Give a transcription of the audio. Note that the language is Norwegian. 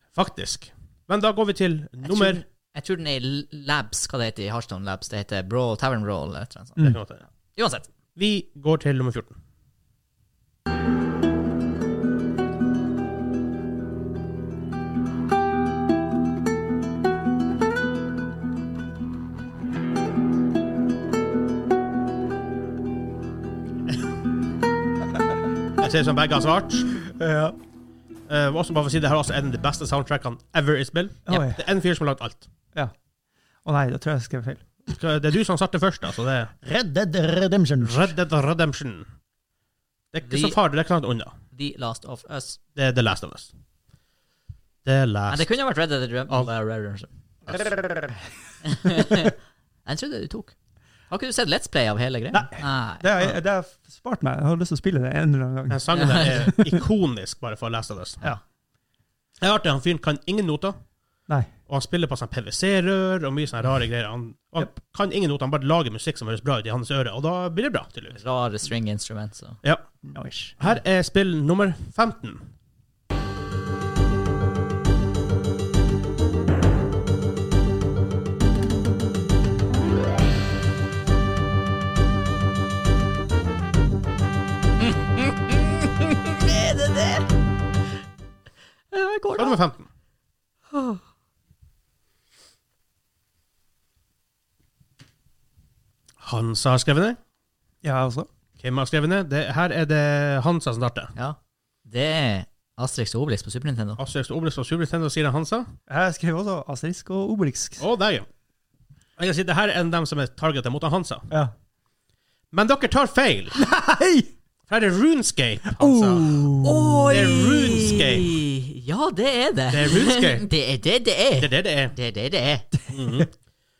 Faktisk. Men da går vi til Jeg nummer tror, jeg tror den er i Labs, hva det heter i Hearthstone Labs. Det heter Brawl, Tavern Brawl eller et eller annet sånt. Det kan godt hende. Uansett. Vi går til nummer 14. Jeg ser som begge har svart. Ja. Eh, også bare for å si Det her er også en av de beste soundtrackene ever i spill. Oi. Det er en fyr som har lagd alt. Ja. Å nei, da tror jeg jeg skrev feil. Skal- Det er du som starter først. Altså. Det er Red Dead Redemption. Red Dead Redemption. Det er ikke Vi- så farlig. Det er ikke langt unna. The Last of Us. Det er The Last of Us. The Men Last det kunne ha vært Red Dead Redemption. Av- Den trodde jeg du tok. Har ikke du sett Let's Play av hele greia? Nei. Nei. Det har det har spart meg. Jeg har lyst til å spille det en eller annen gang. Den sangen der er ikonisk bare for Last of Us. Ja. Det er artig, han fyren kan ingen noter, Nei. og han spiller på sånn PVC-rør og mye sånne rare greier. Han, han kan ingen noter, han bare lager musikk som høres bra ut i hans øre, og da blir det bra, tydeligvis. Rare string instrument, så. Ja. Nice. Her er spill nummer 15. Er det det? Jeg går Spill da. nummer 15. Hans har skrevet det. Ja, jeg også. Kim har skrevet det. det. Her er det Hansa som starter. Ja. Det er Asterix og Obelix på Super Nintendo. Asterix og Obelix og Super Nintendo, sier han Hansa. Jeg skrev også Asterisk og Obelix. Å, der, ja. Jeg kan si, det her er en av dem som er targetet mot han Hansa. Ja. Men dere tar feil! Hei! For her er Runescape, Hansa. Oh. Oi! Det er RuneScape. Ja, det er det. Det er RuneScape. det er det det er. Det Mhm. er det det er. Det er det det er.